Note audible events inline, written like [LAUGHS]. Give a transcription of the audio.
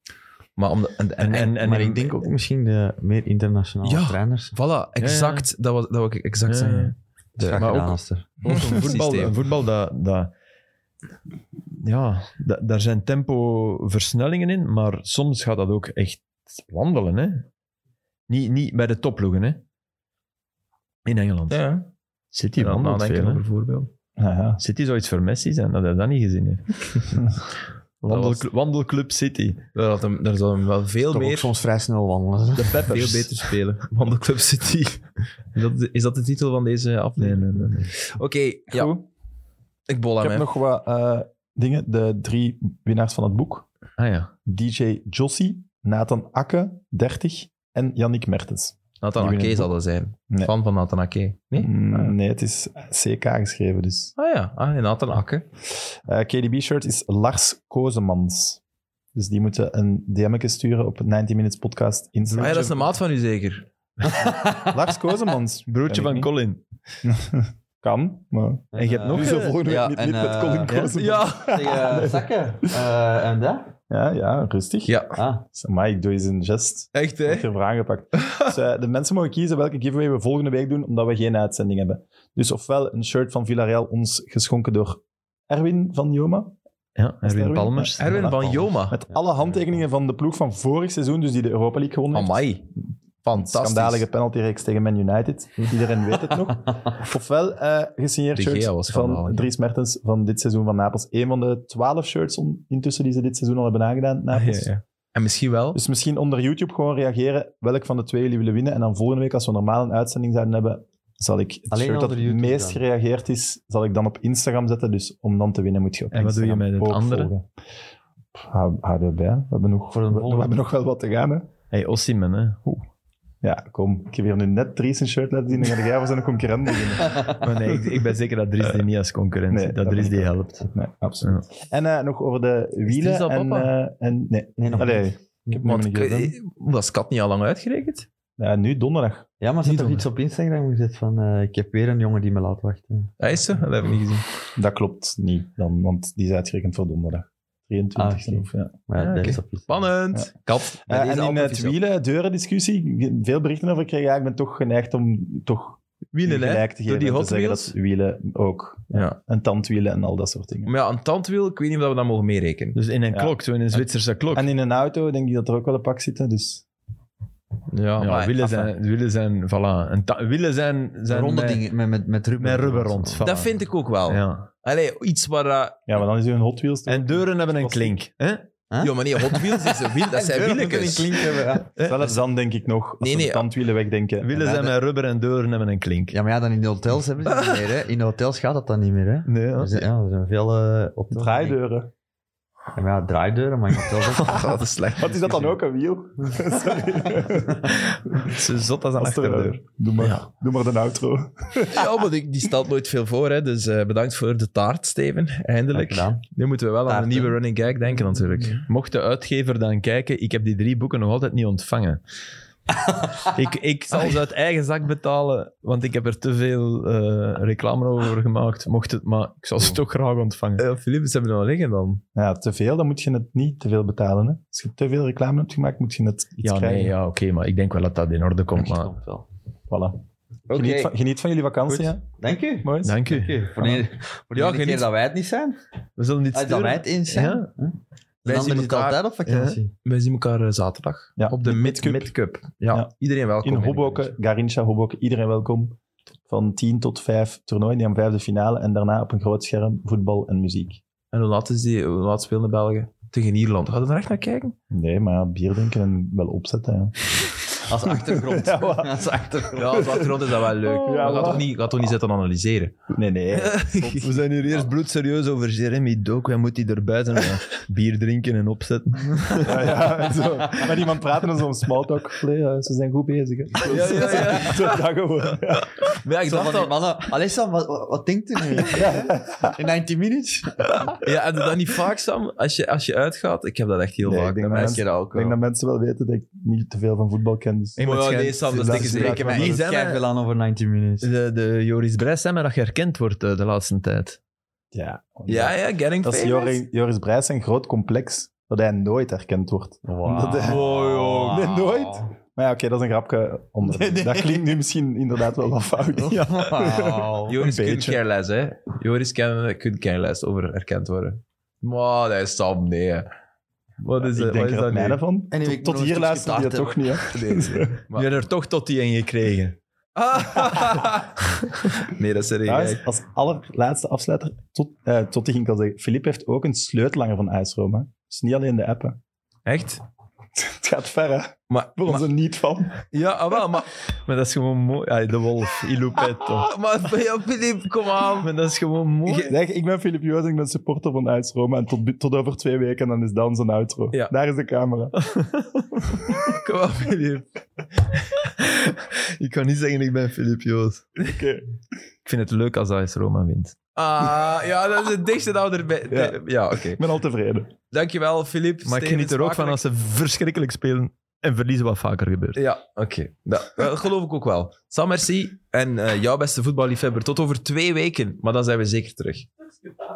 Maar om de- en, en, En, en, en maar in- ik denk ook misschien de meer internationale Ja. trainers. voilà, exact, Dat, was, dat wil ik exact Ja, ja. zeggen. De, maar ook- Aanster. [LAUGHS] Ook een voetbal, Systeem. een voetbal dat, dat... Ja, da- daar zijn tempo-versnellingen in, maar soms gaat dat ook echt wandelen. Hè? Niet, niet bij de topploegen, hè? In Engeland. Ja, ja. City Die wandelt nadenken veel, hè. over voorbeeld. Ja, ja. City zou iets voor Messi zijn, dat hij dat niet gezien heeft. [LAUGHS] Wandelcl- Wandelclub City. Daar, had hem, daar zou hem wel veel Toch ook meer, soms vrij snel wandelen. [LAUGHS] de peppers. veel beter spelen. Wandelclub City. Is dat, de- is dat de titel van deze Nee, aflevering? nee, nee. nee. Oké, ja. Goed. Ik bol Ik aan heb nog wat eh, dingen. De drie winnaars van het boek. Ah ja. DJ Jossie, Nathan Akke, 30 en Yannick Mertens. Nathan die Ake winnen zal dat zijn. Nee. Fan van Nathan Ake. Hm? Nee? Mm, Ah. nee, het is CK geschreven dus. Ah ja, ah, Nathan Ake. Eh, KDB-shirt is Lars Kozemans. Dus die moeten een DM'tje sturen op 90 Minutes Podcast Instagram. Ah ja, dat is een maat van u zeker. Lars Kozemans. [LAUGHS] Broertje Ben van ik Colin. niet. Kan, maar... En je hebt nog Dus de eh, volgende ja, week en, niet, niet met eh, Colin ja. Kozemans. [LAUGHS] zakken. Eh, en dat? Ja, ja, rustig. Ja. Ah, Maar ik doe eens een gest. Echt, Ik heb er voor aangepakt. Dus, eh, de mensen mogen kiezen welke giveaway we volgende week doen, omdat we geen uitzending hebben. Dus ofwel een shirt van Villarreal, ons geschonken door Erwin van Joma. Ja, Is het Erwin Erwin? Palmers. Erwin van Palmers. Joma. Met alle handtekeningen van de ploeg van vorig seizoen, dus die de Europa League gewonnen heeft. Dus Amai. Fantastisch. Schandalige penaltyreeks tegen Man United. Iedereen weet [LAUGHS] het nog. Ofwel eh gesigneerd De Gea shirt was van schandalig. Dries Mertens van dit seizoen van Napels. Een van de twaalf shirts on- intussen die ze dit seizoen al hebben aangedaan. Ah, Napels. ja, ja. En misschien wel. Dus misschien onder YouTube gewoon reageren welk van de twee jullie willen winnen. En dan volgende week, als we normaal een uitzending zouden hebben, zal ik het Alleen shirt dat onder het YouTube meest dan. gereageerd is, zal ik dan op Instagram zetten. Dus om dan te winnen moet je op En wat doe je Instagram met het ook andere? volgen. Pff, hou- Houden we bij. We hebben nog, Voor een we, we volgende. hebben nog wel wat te gaan. Hè? Hey, Ossiman, hè. Ja, kom. Ik heb hier nu net Dries een shirt laten zien. Dan ga jij voor zijn concurrent beginnen. Maar nee, ik, ik ben zeker dat [LAUGHS] Dries die niet als concurrent Eh, Nee, ziet, dat dat Dries ben ik die ook. helpt. Nee, absoluut. En eh, nog over de Dries wielen. al en, papa? eh, en, nee, nee, nog Allee, niet. ik heb Want nog niet gezien. ik- was Kat niet al lang uitgerekend? Ja, nu donderdag. Ja, maar ze Niet had doen. toch iets op Instagram gezet van eh, ik heb weer een jongen die me laat wachten. Hij is ze? Dat heb ik niet gezien. Dat klopt niet, dan, want die is uitgerekend voor donderdag. 23 Ah, oké. of ja. Maar ja, Ah, dat oké. is op Instagram. Spannend. Kat. Eh, en in het wielen deuren discussie, veel berichten over gekregen. Ja, ik ben toch geneigd om toch Wielen, hè? gelijk te Door geven die en te Hot zeggen Wheels. dat wielen ook. Ja. En tandwielen en al dat soort dingen. Maar ja, een tandwiel, ik weet niet of we dat mogen meerekenen. Dus in een Ja. klok, zo in een Zwitserse klok. En in een auto denk ik dat er ook wel een pak zitten, dus... Ja, ja, maar... willen enfin, zijn, willen zijn, voilà. Een ta- willen zijn, zijn eh, ronde mijn- dingen met, met, met rubber. mijn rubber rond. voilà. Dat vind ik ook wel. Ja. Allee, iets waar... eh, Ja, maar dan is u een Hot Wheels. En deuren hebben een Plastic. klink. Hè? Huh? Ja, maar nee, Hot Wheels is een [LAUGHS] wiel. Dat zijn wieltjes. Zelfs dan denk ik nog, als Nee, ze nee. de tandwielen wegdenken. Willen zijn met rubber en deuren hebben een klink. Ja, maar ja, dan in de hotels hebben ze het niet meer. Hè. In de hotels gaat dat dan niet meer. Hè. Nee, Er ja. zijn, ja, er zijn veel eh hotels. Draaideuren. Ja, maar ja, draaideuren, maar in hotels [LAUGHS] ook. Ah, Dat is slecht. [LAUGHS] Wat is dat dan ook, een wiel? Zo zot als een Als er, achterdeur. eh, Doe maar, Ja. doe maar de outro. Ja, maar die, die stelt nooit veel voor. Hè. Dus eh, bedankt voor de taart, Steven. Eindelijk. gedaan. Nu moeten we wel aan Taarten. een nieuwe running gag denken, natuurlijk. Mocht de uitgever dan kijken, ik heb die drie boeken nog altijd niet ontvangen. ik, ik zal ze uit eigen zak betalen, want ik heb er te veel eh, reclame over gemaakt. Mocht het, maar ik zal ze toch graag ontvangen. Ja, Eh, Philippe, ze hebben we nog liggen dan. Ja, te veel, dan moet je het niet te veel betalen. Hè. Als je te veel reclame hebt gemaakt, moet je het iets Ja, krijgen. nee, ja, oké, maar ik denk wel dat dat in orde komt. Maar... Komt wel. Voilà. Oké. Geniet, van, geniet van jullie vakantie, Goed. hè, Dank u. boys. Dank u. Voor de, ene- voor de Ja, ene keer geniet. dat wij het niet zijn. We zullen dit Ah, dat wij sturen. het eens zijn. Ja. Huh? De Wij ander zien zit elkaar- altijd op vakantie. Wij zien elkaar eh, zaterdag Ja, op de de Mid- Midcup. [LAUGHS] Midcup. Ja, Ja. iedereen welkom. In Hoboken, Garincha, Hoboken, iedereen welkom. Van 10 tot 5 toernooien, die aan vijfde finale. En daarna op een groot scherm voetbal en muziek. En hoe laat, is die, hoe laat spelen de Belgen? Tegen Ierland. Gaan we er echt naar kijken? Nee, maar ja, bier drinken en wel opzetten. Ja. Als [LAUGHS] achtergrond. Ja, [LAUGHS] wat? Als achtergrond. Ja, als achtergrond is dat wel leuk. Oh, Maar ja, ga wat? toch niet, ga toch niet zitten analyseren? Nee, nee. We zijn hier eerst bloedserieus over Jeremy Doak. Wij moeten die er buiten gaan. [LAUGHS] bier drinken en opzetten. ja, [LAUGHS] ja, en zo. Met iemand praten en zo'n smalltalk. Nee, ja, ze zijn goed bezig. Hè. Ja, ja, ja. [LAUGHS] Zo, dat gewoon. Ja. [LAUGHS] Maar ja, ik Zo dacht van die al, mannen. Allee Sam, wat, wat, wat denkt u nu? In 90 minutes? ja, en doe dat niet vaak, Sam. Als je, als je uitgaat, ik heb dat echt heel Nee, vaak. ik denk Dat dat mensen- mensen- dat ook Ik denk dat mensen wel weten dat ik niet te veel van voetbal ken. Dus. Ik Oh, Maar ja, Waarschijnlijk- nee, Sam, dat is dat dikke is zeker. inderdaad Ik heb waar. echt- Die Ik zijn kijk wij- veel aan over 90 minutes. De, de Joris Brijs zijn maar dat herkend wordt eh, de laatste tijd. Ja, Ja, ja, getting Dat is famous. Joris, Joris Brijs een groot complex dat hij nooit herkend wordt. Wow. [LAUGHS] Dat- joh. Nee, nooit. Maar ja, oké, dat is een grapje. Onder. Nee, nee. Dat klinkt nu misschien inderdaad wel wat [LAUGHS] Oh. [LAUGHS] fout. Ja. Wauw. Joris Een kunt beetje. care less, hè. Joris kan- kunt care less over erkend worden. Maar dat is Sam, nee. hè. Wat is, ik eh, wat denk is er dat het mijne nu? van. Anyway, Tot, ik moet tot nog hier een luisteren je stukje toch niet, hè? Maar- [LAUGHS] Je hebt er toch tot die in gekregen. [LAUGHS] nee, dat is er Trouwens, eigenlijk. als allerlaatste afsluiter, tot, eh, tot die ging ik al zeggen, Philippe heeft ook een sleutelanger van IJs Rome. Het is Dus niet alleen de appen. [LAUGHS] Echt? Het gaat ver, hè? Maar, Voor maar- onze niet-fan. ja, ah, wel, maar, ah, Maar dat is gewoon mooi. Ja, de [LAUGHS] wolf, Ilupetto. maar ja, Filip, kom aan. Maar dat is gewoon mooi. Zeg, ik ben Filip Joos, ik ben supporter van IJs Rome. En tot, tot over twee weken, dan is dat onze outro. Ja. Daar is de camera. Kom aan, Filip. [LAUGHS] Ik kan niet zeggen ik ben Filip [LAUGHS] Joos. Oké. Ik vind het leuk als AS Roma wint. Ah, ja, dat is het dichtste dat we erbij... Ja, Ja. oké. Ik ben al tevreden. Dankjewel, Filip. Maar ik geniet er ook van als ze verschrikkelijk spelen en verliezen wat vaker gebeurt. Ja, oké. Dat, dat geloof ik ook wel. Sam, merci. En eh, jouw beste voetballiefhebber, tot over twee weken. Maar dan zijn we zeker terug.